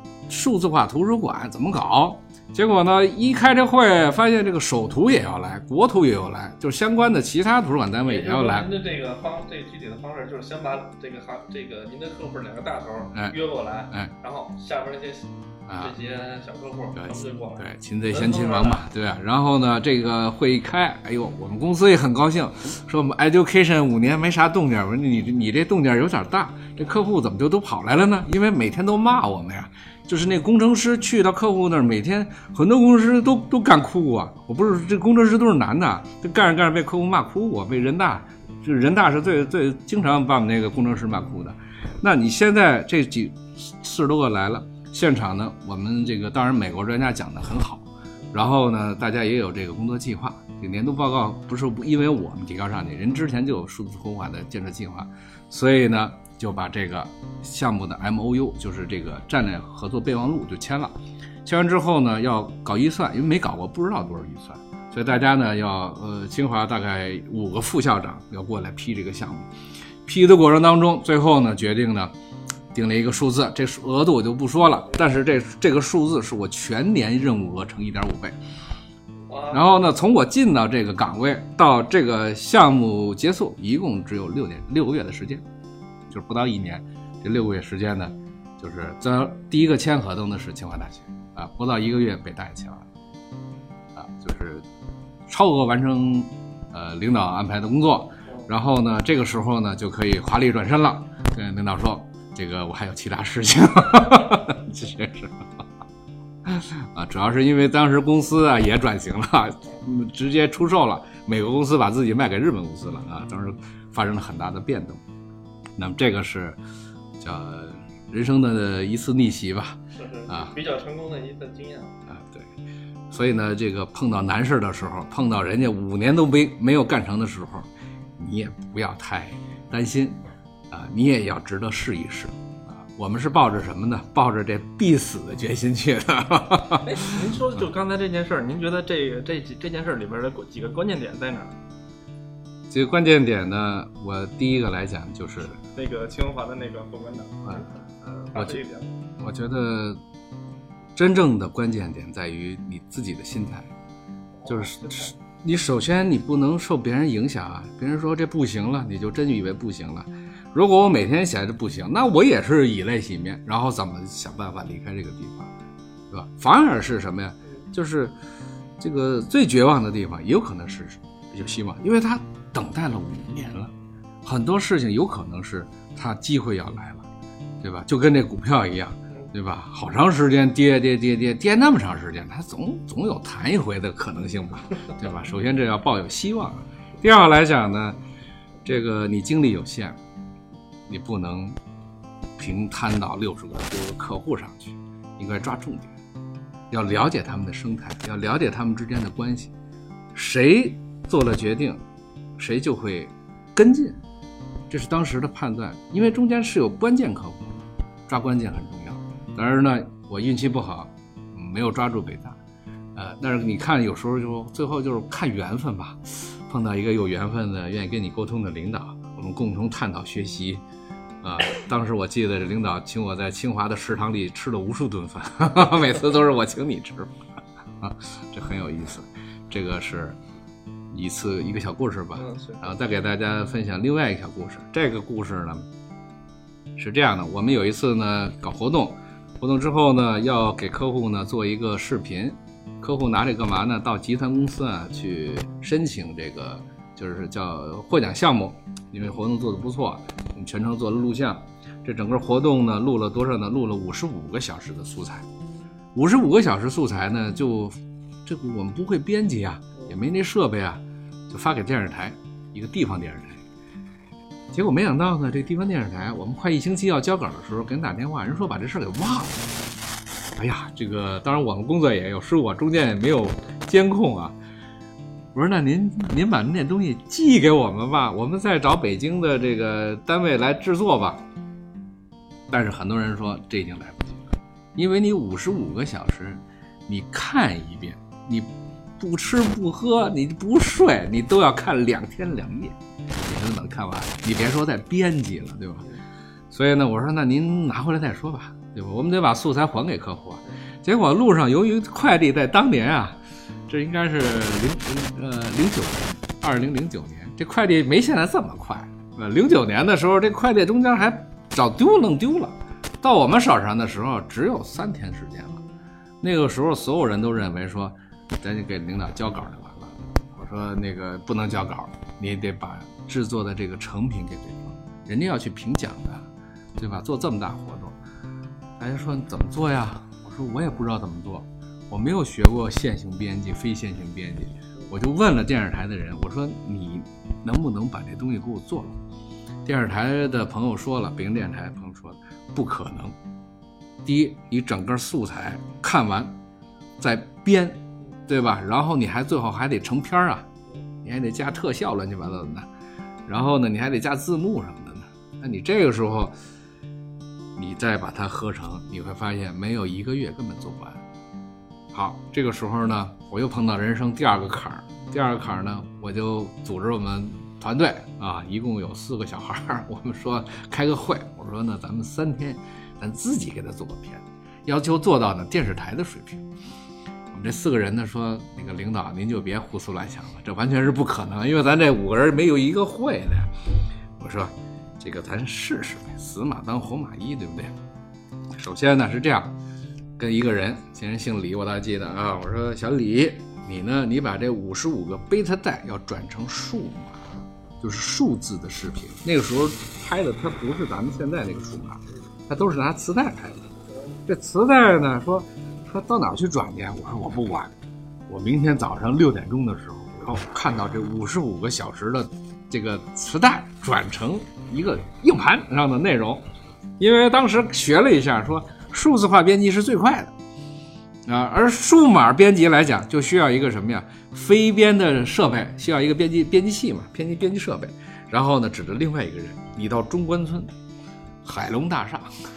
数字化图书馆怎么搞。结果呢，一开这会，发现这个首图也要来，国图也要来，就是相关的其他图书馆单位也要来。您的这个方，这具体的方式就是先把这个行，这个您的客户两个大头约过来，哎，然后下边那些啊这些小客户他们就过来，对，擒贼先擒王嘛，对啊。然后呢，这个会一开，哎呦，我们公司也很高兴，说我们 education 五年没啥动静，我说你你这动静有点大，这客户怎么就都跑来了呢？因为每天都骂我们呀。就是那工程师去到客户那儿，每天很多工程师都都干哭过。我不是这工程师都是男的，这干着干着被客户骂哭过，被人大，就是人大是最最经常把我们那个工程师骂哭的。那你现在这几四十多个来了，现场呢，我们这个当然美国专家讲的很好，然后呢，大家也有这个工作计划。这年度报告不是因为我们提高上去，人之前就有数字图书馆的建设计划，所以呢。就把这个项目的 M O U，就是这个战略合作备忘录就签了。签完之后呢，要搞预算，因为没搞过，不知道多少预算，所以大家呢要呃，清华大概五个副校长要过来批这个项目。批的过程当中，最后呢决定呢定了一个数字，这额度我就不说了，但是这这个数字是我全年任务额乘一点五倍。然后呢，从我进到这个岗位到这个项目结束，一共只有六年六个月的时间。就是不到一年，这六个月时间呢，就是这第一个签合同的是清华大学啊，不到一个月北大也签完了，啊，就是超额完成呃领导安排的工作，然后呢，这个时候呢就可以华丽转身了，跟领导说，这个我还有其他事情，这确实啊，主要是因为当时公司啊也转型了，直接出售了，美国公司把自己卖给日本公司了啊，当时发生了很大的变动。那么这个是叫人生的一次逆袭吧，是是啊，比较成功的一次经验啊，对，所以呢，这个碰到难事的时候，碰到人家五年都没没有干成的时候，你也不要太担心啊，你也要值得试一试啊。我们是抱着什么呢？抱着这必死的决心去的。哎，您说就刚才这件事儿，您觉得这个这这件事里边的几个关键点在哪？儿？几个关键点呢，我第一个来讲就是那个清华的那个副馆长，嗯，我觉我觉得真正的关键点在于你自己的心态，就是你首先你不能受别人影响啊，别人说这不行了，你就真以为不行了，如果我每天闲着不行，那我也是以泪洗面，然后怎么想办法离开这个地方，对吧？反而是什么呀？就是这个最绝望的地方，也有可能是有希望，因为他等待了五年了，很多事情有可能是他机会要来了，对吧？就跟这股票一样，对吧？好长时间跌跌跌跌跌那么长时间，它总总有弹一回的可能性吧，对吧？首先这要抱有希望，第二来讲呢，这个你精力有限。你不能平摊到六十个多客户上去，应该抓重点，要了解他们的生态，要了解他们之间的关系，谁做了决定，谁就会跟进，这是当时的判断。因为中间是有关键客户，抓关键很重要。当然呢，我运气不好，没有抓住北大，呃，但是你看，有时候就最后就是看缘分吧，碰到一个有缘分的、愿意跟你沟通的领导，我们共同探讨学习。啊，当时我记得领导请我在清华的食堂里吃了无数顿饭，每次都是我请你吃，啊，这很有意思。这个是一次一个小故事吧，然后再给大家分享另外一个小故事。这个故事呢是这样的：我们有一次呢搞活动，活动之后呢要给客户呢做一个视频，客户拿这干嘛呢？到集团公司啊去申请这个。就是叫获奖项目，因为活动做得不错，我们全程做了录像。这整个活动呢，录了多少呢？录了五十五个小时的素材。五十五个小时素材呢，就这个我们不会编辑啊，也没那设备啊，就发给电视台，一个地方电视台。结果没想到呢，这地方电视台，我们快一星期要交稿的时候，给人打电话，人说把这事给忘了。哎呀，这个当然我们工作也有失误，中间也没有监控啊。我说：“那您您把那东西寄给我们吧，我们再找北京的这个单位来制作吧。”但是很多人说这已经来不及了，因为你五十五个小时，你看一遍，你不吃不喝，你不睡，你都要看两天两夜，你才能看完。你别说再编辑了，对吧？所以呢，我说那您拿回来再说吧，对吧？我们得把素材还给客户。结果路上由于快递在当年啊。这应该是零呃零九年，二零零九年，这快递没现在这么快。呃，零九年的时候，这快递中间还找丢弄丢了，到我们手上的时候只有三天时间了。那个时候，所有人都认为说，咱就给领导交稿就完了。我说那个不能交稿，你得把制作的这个成品给对方，人家要去评奖的，对吧？做这么大活动，大家说怎么做呀？我说我也不知道怎么做。我没有学过线性编辑、非线性编辑，我就问了电视台的人，我说你能不能把这东西给我做了？电视台的朋友说了，北京电视台的朋友说不可能。第一，你整个素材看完再编，对吧？然后你还最后还得成片儿啊，你还得加特效，乱七八糟的。然后呢，你还得加字幕什么的呢。那你这个时候，你再把它合成，你会发现没有一个月根本做不完。好，这个时候呢，我又碰到人生第二个坎儿。第二个坎儿呢，我就组织我们团队啊，一共有四个小孩儿。我们说开个会，我说呢，咱们三天，咱自己给他做个片，要求做到呢电视台的水平。我们这四个人呢说，那个领导您就别胡思乱想了，这完全是不可能，因为咱这五个人没有一个会的。我说，这个咱试试呗，死马当活马医，对不对？首先呢是这样。跟一个人，这人姓李，我倒记得啊。我说小李，你呢？你把这五十五个贝塔带要转成数码，就是数字的视频。那个时候拍的它不是咱们现在那个数码，它都是拿磁带拍的。这磁带呢，说说到哪去转去？我说我不管，我明天早上六点钟的时候，然后看到这五十五个小时的这个磁带转成一个硬盘上的内容，因为当时学了一下说。数字化编辑是最快的啊，而数码编辑来讲，就需要一个什么呀？非编的设备，需要一个编辑编辑器嘛，编辑编辑设备。然后呢，指着另外一个人，你到中关村海龙大厦，